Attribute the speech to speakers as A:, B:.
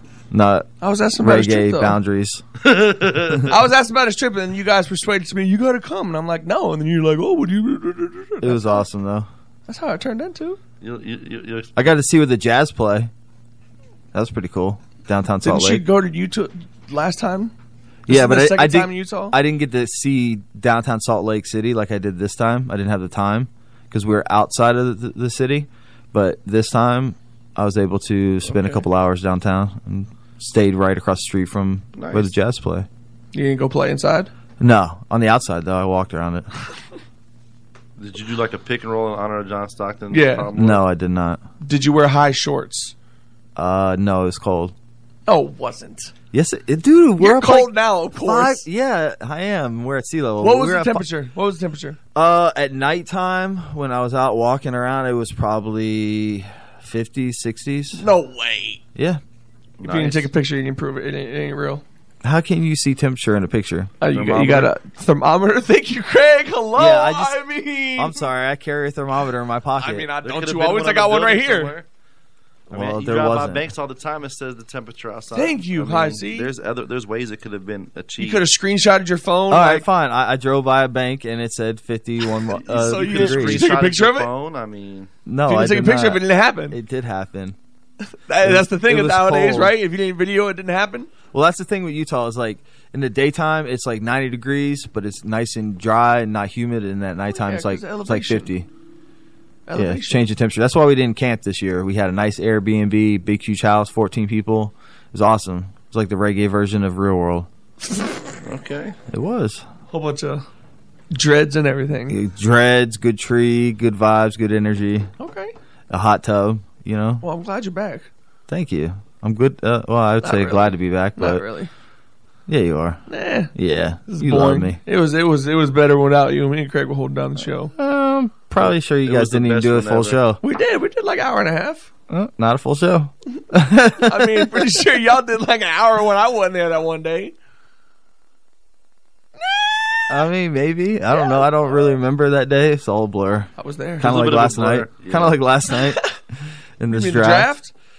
A: Not
B: I was asking about his
A: reggae
B: trip, though.
A: boundaries.
B: I was asked about his trip, and you guys persuaded me, you got to come. And I'm like, no. And then you're like, oh, would you?
A: It was awesome though.
B: That's how it turned into.
C: You, you, you, you,
A: I got to see where the jazz play. That was pretty cool. Downtown
B: Didn't
A: Salt
B: she
A: Lake.
B: go to Utah last time? This
A: yeah,
B: is
A: but
B: the
A: I,
B: second
A: I did.
B: time in Utah.
A: I didn't get to see downtown Salt Lake City like I did this time. I didn't have the time because we were outside of the, the city. But this time, I was able to spend a
B: Okay.
A: couple hours downtown and stayed right across the street from where the
B: Nice.
A: jazz play.
B: you didn't go play inside.
A: No, on the outside though, I walked around it.
C: Did you do like a pick and roll in honor of John Stockton?
B: Yeah.
C: Um,
A: No, I did not.
B: Did you wear high shorts?
A: Uh, no, it was cold.
B: No, it wasn't.
A: Yes, it, it- dude, we're
B: You're
A: up
B: cold
A: like
B: now, of course.
A: Five, yeah, I am. We're at sea level.
B: What
A: We're
B: was the
A: at fi-
B: temperature? what was the temperature?
A: Uh, at nighttime, when I was out walking around, it was probably 50s, 60s.
B: No way.
A: Yeah.
B: If you didn't take a picture, you didn't prove it. It ain't, it ain't real.
A: How can you see temperature in a picture?
B: Uh, you, got, you got a thermometer. Thank you, Craig. Hello.
A: Yeah,
B: I,
A: I just- Oh,
B: mean,
A: I'm sorry, I carry a thermometer in my pocket.
B: I mean, I don't.
C: could've
B: You
C: been
B: always.
C: one
B: I
C: on the
B: got one right
C: building
B: here.
C: somewhere. I mean,
A: Well,
C: you
A: there
C: drive by
A: wasn't.
C: banks all the time. It says the temperature outside.
B: Thank you,
C: I mean,
B: Hi, see?
C: There's other. There's ways it could have been achieved.
B: You could have screenshotted your phone.
A: All right,
B: like,
A: fine. I, I drove by a bank and it said 51. mo- Uh,
B: So you
A: degrees.
B: just- Did you take a picture
C: your
B: of it?
C: Phone. I mean,
A: No,
B: you didn't
A: I
B: take a
A: did
B: picture of
A: not.
B: it, it didn't happen.
A: It did happen.
B: that-
A: it
B: that's the
A: was-
B: thing
A: it was
B: nowadays,
A: cold.
B: right? If you didn't video, it didn't happen.
A: Well, that's the thing with Utah is like in the daytime it's like 90 degrees, but it's nice and dry and not humid. And at nighttime
B: yeah,
A: it's like
B: 'cause
A: it's like
B: elevation.
A: 50. Yeah,
B: Elevation.
A: change the temperature. That's why we didn't camp this year. We had a nice Airbnb, big huge house, 14 people. It was awesome. It was like the reggae version of Real World.
C: okay.
A: It was.
B: Whole bunch of dreads and everything.
A: Dreads, good tree, good vibes, good energy,
B: Okay.
A: a hot tub, you know.
B: Well, I'm glad you're back.
A: Thank you. I'm good. Uh, well, I would
B: Not
A: say
B: really.
A: glad to be back, but
B: Not really.
A: yeah, you are.
B: Nah.
A: Yeah.
B: This is
A: You
B: boring.
A: love me.
B: It was. It was. It was better without you. Me and Craig were holding down the show.
A: Um, Probably sure you
C: It
A: guys
C: was the
A: didn't even
C: best
A: do a
C: one
A: full
C: ever.
A: show.
B: Uh, we did. We did like an hour and a half.
A: Uh, not a full show.
B: I mean, pretty sure y'all did like an hour when I wasn't there that one day.
A: I mean, maybe. I don't know. I don't really remember that day. It's all a blur.
B: I was there.
A: Kind
B: It was a bit
A: of like
B: of a
A: last
B: blur,
A: night.
B: yeah.
A: Kind of like last night in this
B: mean the
A: draft.
B: draft?